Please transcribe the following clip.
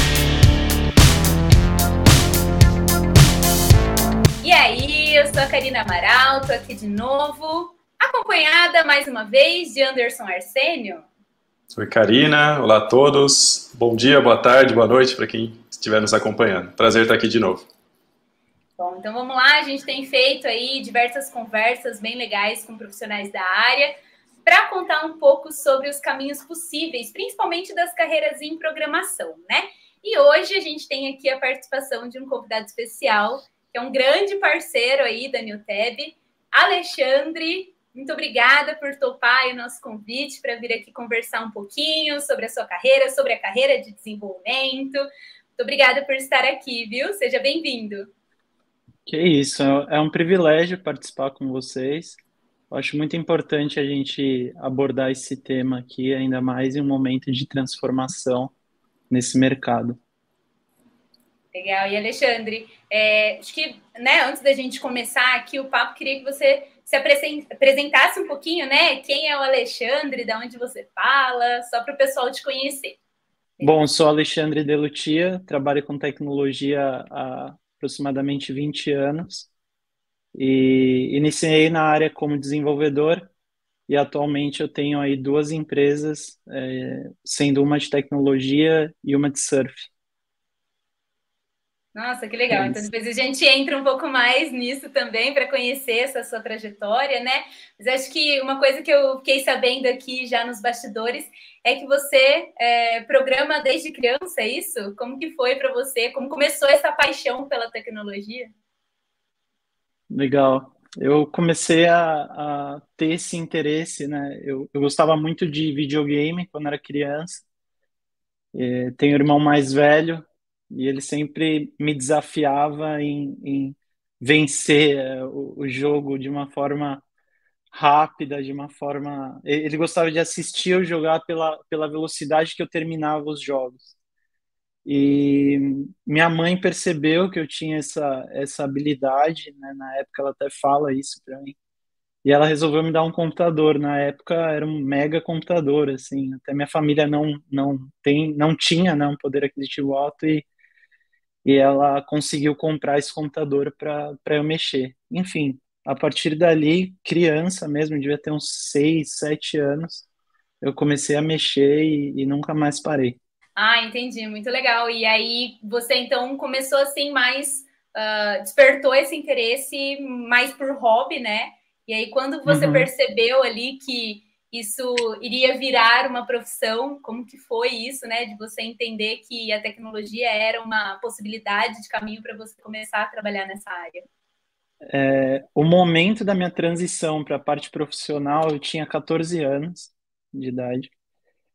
E aí, eu sou a Karina Amaral, tô aqui de novo, acompanhada mais uma vez de Anderson Arsênio. Oi, Karina. Olá a todos. Bom dia, boa tarde, boa noite para quem estiver nos acompanhando. Prazer estar aqui de novo. Bom, então vamos lá. A gente tem feito aí diversas conversas bem legais com profissionais da área para contar um pouco sobre os caminhos possíveis, principalmente das carreiras em programação, né? E hoje a gente tem aqui a participação de um convidado especial, que é um grande parceiro aí da NewTab, Alexandre muito obrigada por topar o nosso convite para vir aqui conversar um pouquinho sobre a sua carreira, sobre a carreira de desenvolvimento. Muito obrigada por estar aqui, viu? Seja bem-vindo. Que isso, é um privilégio participar com vocês. Eu acho muito importante a gente abordar esse tema aqui, ainda mais em um momento de transformação nesse mercado. Legal. E Alexandre, é, acho que né, antes da gente começar aqui o papo, queria que você se apresentasse um pouquinho, né? Quem é o Alexandre, de onde você fala, só para o pessoal te conhecer. Bom, sou Alexandre Delutia, trabalho com tecnologia há aproximadamente 20 anos e iniciei na área como desenvolvedor e atualmente eu tenho aí duas empresas, é, sendo uma de tecnologia e uma de surf. Nossa, que legal. Então, depois a gente entra um pouco mais nisso também para conhecer essa sua trajetória, né? Mas acho que uma coisa que eu fiquei sabendo aqui já nos bastidores é que você é, programa desde criança, é isso? Como que foi para você? Como começou essa paixão pela tecnologia? Legal. Eu comecei a, a ter esse interesse, né? Eu, eu, gostava muito de videogame quando era criança. É, tenho um irmão mais velho e ele sempre me desafiava em, em vencer é, o, o, jogo de uma forma rápida, de uma forma. Ele gostava de assistir eu jogar pela, pela velocidade que eu terminava os jogos. E minha mãe percebeu que eu tinha essa, essa habilidade, né? na época ela até fala isso para mim. E ela resolveu me dar um computador. Na época era um mega computador, assim. Até minha família não não tem não tinha né, um poder aquisitivo alto e e ela conseguiu comprar esse computador para eu mexer. Enfim, a partir dali, criança mesmo, devia ter uns 6, 7 anos, eu comecei a mexer e, e nunca mais parei. Ah, entendi, muito legal. E aí você então começou assim mais, uh, despertou esse interesse mais por hobby, né? E aí quando você uhum. percebeu ali que isso iria virar uma profissão? Como que foi isso, né? De você entender que a tecnologia era uma possibilidade de caminho para você começar a trabalhar nessa área? É, o momento da minha transição para a parte profissional, eu tinha 14 anos de idade.